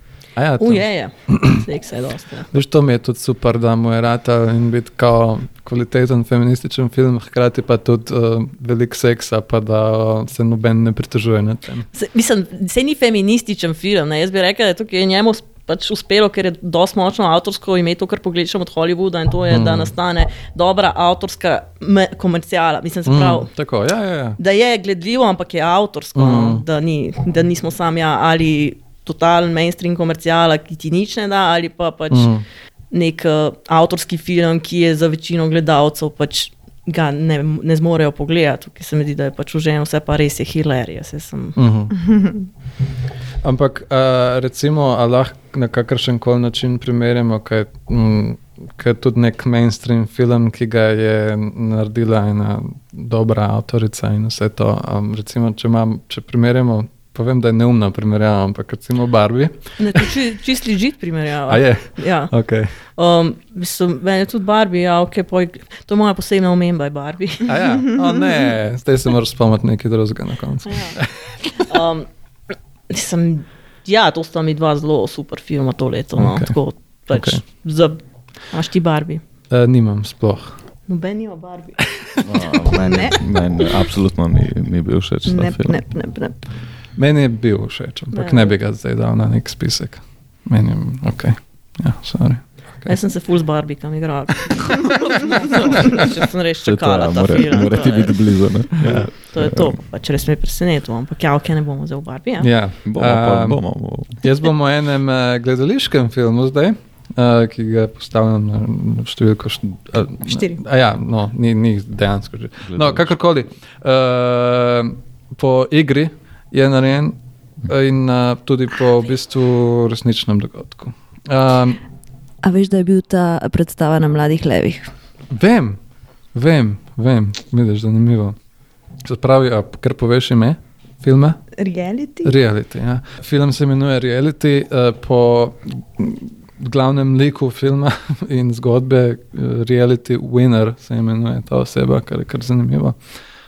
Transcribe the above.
A ja. Uje je, seks je dosti. Ja. Veš, to mi je tudi super, da mu je rata in biti kao kvaliteten feminističen film, hkrati pa tudi uh, velik seksa, pa da uh, se noben ne pritožuje nad tem. Se, mislim, se ni feminističen film. Ne? Jaz bi rekel, da je tukaj njemu pač uspelo, ker je dosti močno avtorsko ime, to, kar pogledamo od Hollywooda, in to je, mm. da nastane dobra avtorska me- komercijala. Mislim, se pravi. Mm, tako, ja, ja, ja. Da je gledljivo, ampak je avtorsko, mm. no? Mhm. da, ni, da nismo sami ja, ali totalen mainstream komercijala, ki ti nič ne da, ali pa pač mm. Mm. nek uh, avtorski film, ki je za večino gledalcev pač. Ga ne, ne zmorejo pogledati, ki se mi zdi, da je pač užen, vse pa res je hilarija. Sem... Mhm. Ampak uh, recimo, a lahko na kakršen koli način primerjamo, kaj, mm, kaj je tudi nek mainstream film, ki ga je naredila ena dobra avtorica in vse to. Um, recimo, če, imam, če primerjamo, povem, da je neumna primerjava, ampak recimo Barbie. Ne, to či, čist ležit primerjava. A je? Ja. Okay. Um, mislim, meni je tudi Barbie, ja, okay, poj, to je moja posebna omemba, je Barbie. A ja, o, ne, zdaj se moraš spomniti nekaj drugega na koncu. Ja. Um, mislim, ja, to sta mi dva zelo super filma to leto. No, okay. pač, Okej. okay. za, Imaš ti Barbie? Uh, nimam sploh. Noben ima Barbie. Meni, meni absolutno ni, ni bil všeč Ne, ne, ne, ne. Meni je bil všeč, ampak Ne. ne bi ga zdaj dal na nek spisek. Meni je, ok, ja, sorry. Okay. Jaz sem se full z Barbie kam igral. Če sem res čakala ja, ta mora, film. mora to ti je- biti blizu. Ne? Ja. To je to, pač res me presenetilo, ampak ja, ok, ne bomo zdaj v Barbie. Ja. Ja. Bomo, Um, bomo, bomo. Jaz bom v enem uh, gledališkem filmu zdaj, uh, ki ga postavljam na, na številko št, a, Štiri. A ja, no, ni, ni dejansko že. No, kakorkoli. Uh, po igri je narejen in uh, tudi po v bistvu resničnem dogodku. Um, A veš, da je bil ta predstava na mladih levih? vem, vem, vem, vidiš, zanimivo. Se pravi, a kar poveš ime filma? Reality? Reality. Ja. Film se imenuje Reality uh, po glavnem liku filma in zgodbe. Uh, reality Winner se imenuje ta oseba, kar je kar zanimivo. Uh,